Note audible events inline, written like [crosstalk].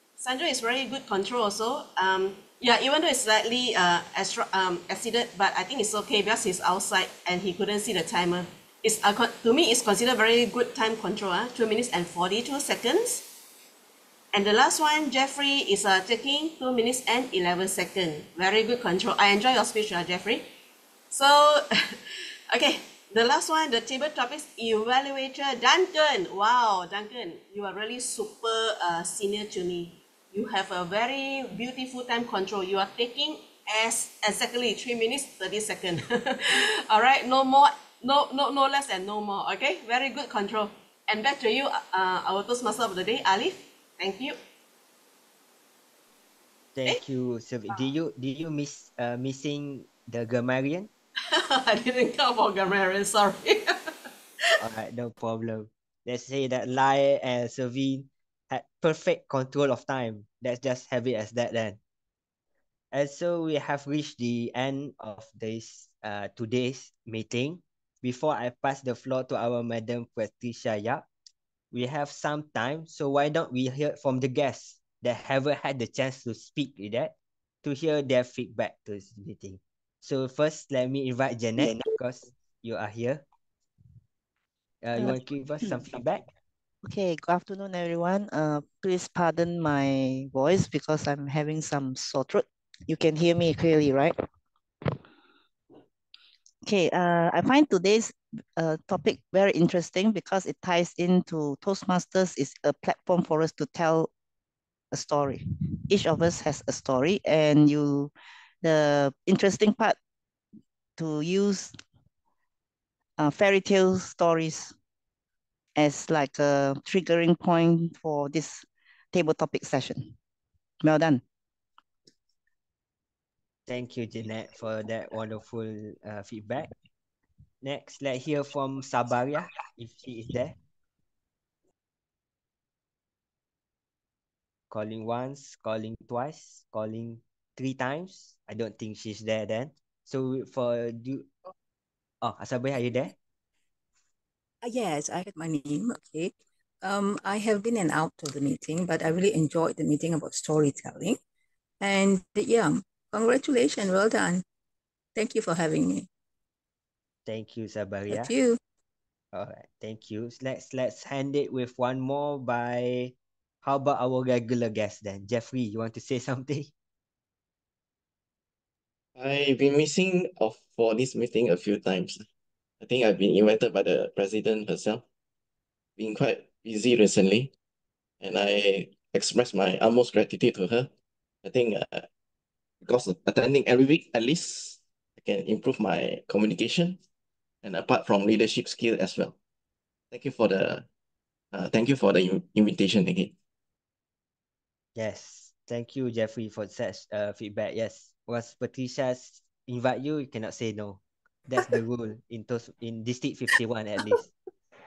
Sanjong is very good control also. Um, yeah, even though it's slightly uh, extra, um, exceeded, but I think it's okay because he's outside and he couldn't see the timer. It's uh, to me, it's considered very good time control. Uh, 2 minutes and 42 seconds. And the last one, Jeffrey, is uh, taking 2 minutes and 11 seconds. Very good control. I enjoy your speech, uh, Jeffrey. So, [laughs] okay, the last one, the table topics evaluator, Duncan. Wow, Duncan, you are really super uh, senior to me. You have a very beautiful time control. You are taking as exactly 3 minutes, 30 seconds. [laughs] All right, no more, no, no, no less and no more. Okay, very good control. And back to you, uh, our Toastmaster of the day, Alif. Thank you. Thank you, Servin. Did you did you miss uh, missing the grammarian? [laughs] I didn't come for grammarian, sorry. [laughs] All right, no problem. Let's say that Lai and Servin had perfect control of time. Let's just have it as that then. And so we have reached the end of this uh, today's meeting. Before I pass the floor to our Madam Patricia Yap, we have some time. So why don't we hear from the guests that haven't had the chance to speak with that to hear their feedback to this meeting. So first, let me invite Janet because you are here. Uh, you want to give us some feedback? Okay, good afternoon, everyone. Uh, please pardon my voice because I'm having some sore throat. You can hear me clearly, right? Okay, uh, I find today's uh, topic very interesting because it ties into Toastmasters is a platform for us to tell a story. Each of us has a story, and you, the interesting part to use uh, fairy tale stories as like a triggering point for this table topic session. Well done. Thank you, Jeanette, for that wonderful uh, feedback. Next, let's hear from Sabaria, if she is there. Calling once, calling twice, calling three times. I don't think she's there then. So for do Oh, Sabaria, are you there? Uh, Yes, I heard my name. Okay. Um, I have been and out of the meeting, but I really enjoyed the meeting about storytelling. And yeah, congratulations. Well done. Thank you for having me. Thank you, Sabaria. Thank you. All right, thank you. Let's let's hand it with one more by how about our regular guest then? Jeffrey, you want to say something? I've been missing of for this meeting a few times. I think I've been invited by the president herself. Been quite busy recently, and I express my utmost gratitude to her. I think uh, because of attending every week at least, I can improve my communication, and apart from leadership skill as well. Thank you for the uh, thank you for the invitation again. Yes, thank you, Jeffrey, for such uh, feedback. Yes, once Patricia's invite you, you cannot say no. That's the rule [laughs] in those in District 51 at least.